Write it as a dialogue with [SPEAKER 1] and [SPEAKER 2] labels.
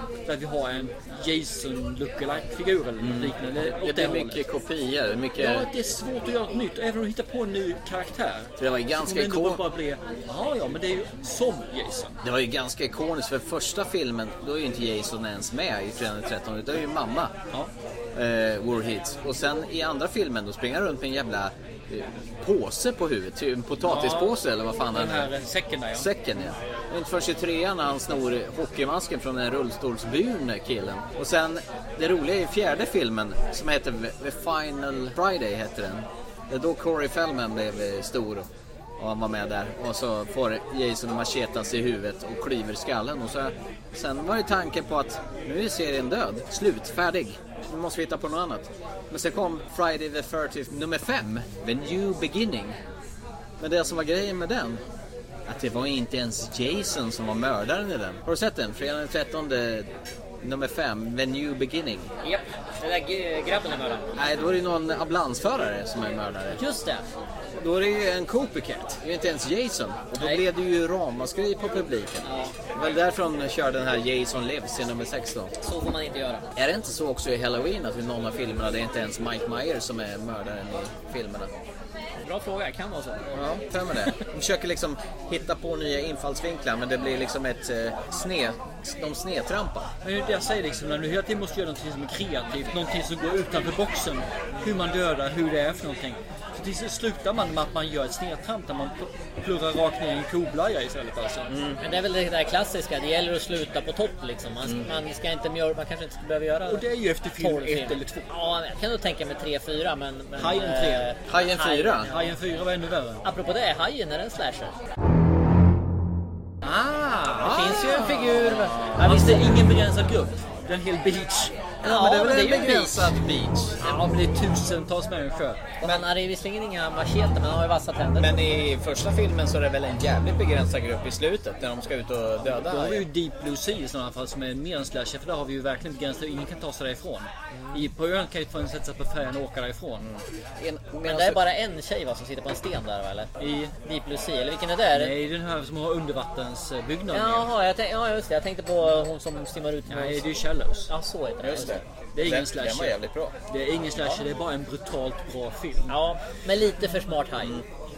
[SPEAKER 1] där vi har en Jason lookalike figur eller något liknande. åt
[SPEAKER 2] Mm. Det blir
[SPEAKER 1] hållet.
[SPEAKER 2] mycket kopior. Mycket...
[SPEAKER 1] Ja, det är svårt att göra något nytt. Även om du hittar på en ny karaktär.
[SPEAKER 2] För det var ju
[SPEAKER 1] så
[SPEAKER 2] ganska
[SPEAKER 1] kommer det ändå
[SPEAKER 2] ikon-
[SPEAKER 1] bara bli, ja ja men det är ju som Jason.
[SPEAKER 2] Det var ju ganska ikoniskt för första filmen, då är ju inte Jason ens med i Fredag den 13 utan det är ju mamma.
[SPEAKER 1] Ja.
[SPEAKER 2] Eh, Warheats. Och sen i andra filmen då springer han runt med en jävla eh, påse på huvudet, typ en potatispåse eller vad fan
[SPEAKER 1] den
[SPEAKER 2] den är.
[SPEAKER 1] här säcken där ja.
[SPEAKER 2] Säcken ja. Det är Inte förrän i trean när han snor hockeymasken från den rullstolsburne killen. Och sen det roliga i fjärde filmen som heter The Final Friday heter den. Det är då Corey Feldman blev eh, stor och han var med där. Och så får Jason en machetas i huvudet och klyver skallen. Och så, sen var det tanken på att nu är serien död, slut, färdig. Nu måste vi hitta på något annat. Men sen kom Friday the 30th nummer 5, The New Beginning. Men det som var grejen med den att det var inte ens Jason som var mördaren i den. Har du sett den? Fredag den 13 nummer 5, The New Beginning.
[SPEAKER 3] Japp, den där g- grabben är mördaren.
[SPEAKER 2] Nej, då är det någon ambulansförare som är mördare.
[SPEAKER 3] Just det.
[SPEAKER 2] Då är det ju en copycat, det är ju inte ens Jason. Och då blev det ju ramaskri på publiken. Det var därför de körde den här Jason Lives i nummer 16.
[SPEAKER 3] Så får man inte göra.
[SPEAKER 2] Är det inte så också i Halloween att i någon av filmerna det är inte ens Mike Myers som är mördaren i filmerna?
[SPEAKER 3] Bra fråga, det kan vara så.
[SPEAKER 2] Ja, för mig det. De försöker liksom hitta på nya infallsvinklar men det blir liksom ett eh, sne... De snedtrampar.
[SPEAKER 1] Men det är det jag säger liksom, när du hela tiden måste göra någonting som är kreativt, någonting som går utanför boxen. Hur man dödar, hur det är för någonting. Så till slut slutar man med att man gör ett snedtramp där man pl- plurrar rakt ner i en koblaja istället alltså.
[SPEAKER 3] Men det är väl det där klassiska, det gäller att sluta på topp liksom. Man, man ska inte mjölk, man kanske inte ska behöva göra
[SPEAKER 1] Mm. Och det är ju efter film
[SPEAKER 3] 12
[SPEAKER 1] ett
[SPEAKER 3] filmer.
[SPEAKER 1] eller två.
[SPEAKER 3] Ja, jag kan nog tänka mig tre, fyra men... men
[SPEAKER 1] Hajen
[SPEAKER 3] eh,
[SPEAKER 1] tre.
[SPEAKER 2] Hajen fyra?
[SPEAKER 3] ja.
[SPEAKER 1] Hajen 4 var ännu värre.
[SPEAKER 3] Apropå det, Hajen, är den slasher?
[SPEAKER 1] Ah!
[SPEAKER 3] Det finns ju en figur.
[SPEAKER 1] Ja, visst, det är ingen begränsad grupp. Det är en hel beach.
[SPEAKER 3] Ja, men det är väl en begränsad
[SPEAKER 2] beach.
[SPEAKER 1] Ja, men det är tusentals människor.
[SPEAKER 3] Och han hade ju visserligen inga macheter men han har ju vassa tänder.
[SPEAKER 2] Men i första filmen så är det väl en jävligt begränsad grupp i slutet när de ska ut och
[SPEAKER 1] Då har
[SPEAKER 2] döda.
[SPEAKER 1] vi ju Deep Blue Sea i sådana fall som är mer en slasher för där har vi ju verkligen begränsat. Ingen kan ta sig därifrån. I, på ön kan ju fan sätta sig på färjan och åka därifrån.
[SPEAKER 3] Mm. Men det är bara en tjej va, som sitter på en sten där va, eller?
[SPEAKER 1] I
[SPEAKER 3] Deep Blue Sea, eller vilken är det?
[SPEAKER 1] Nej, den här som har undervattensbyggnaden.
[SPEAKER 3] Jaha, jag tänk, ja, just det. Jag tänkte på hon som simmar ut.
[SPEAKER 1] Nej, det är ju Shallows.
[SPEAKER 3] Ja, så heter den.
[SPEAKER 1] Just det. Det är ingen
[SPEAKER 3] Den-
[SPEAKER 1] slasher.
[SPEAKER 3] den var jävligt
[SPEAKER 2] bra.
[SPEAKER 1] Det är ingen slasher,
[SPEAKER 3] Ja.
[SPEAKER 1] det är bara en brutalt bra film.
[SPEAKER 3] Ja, men lite för smart haj.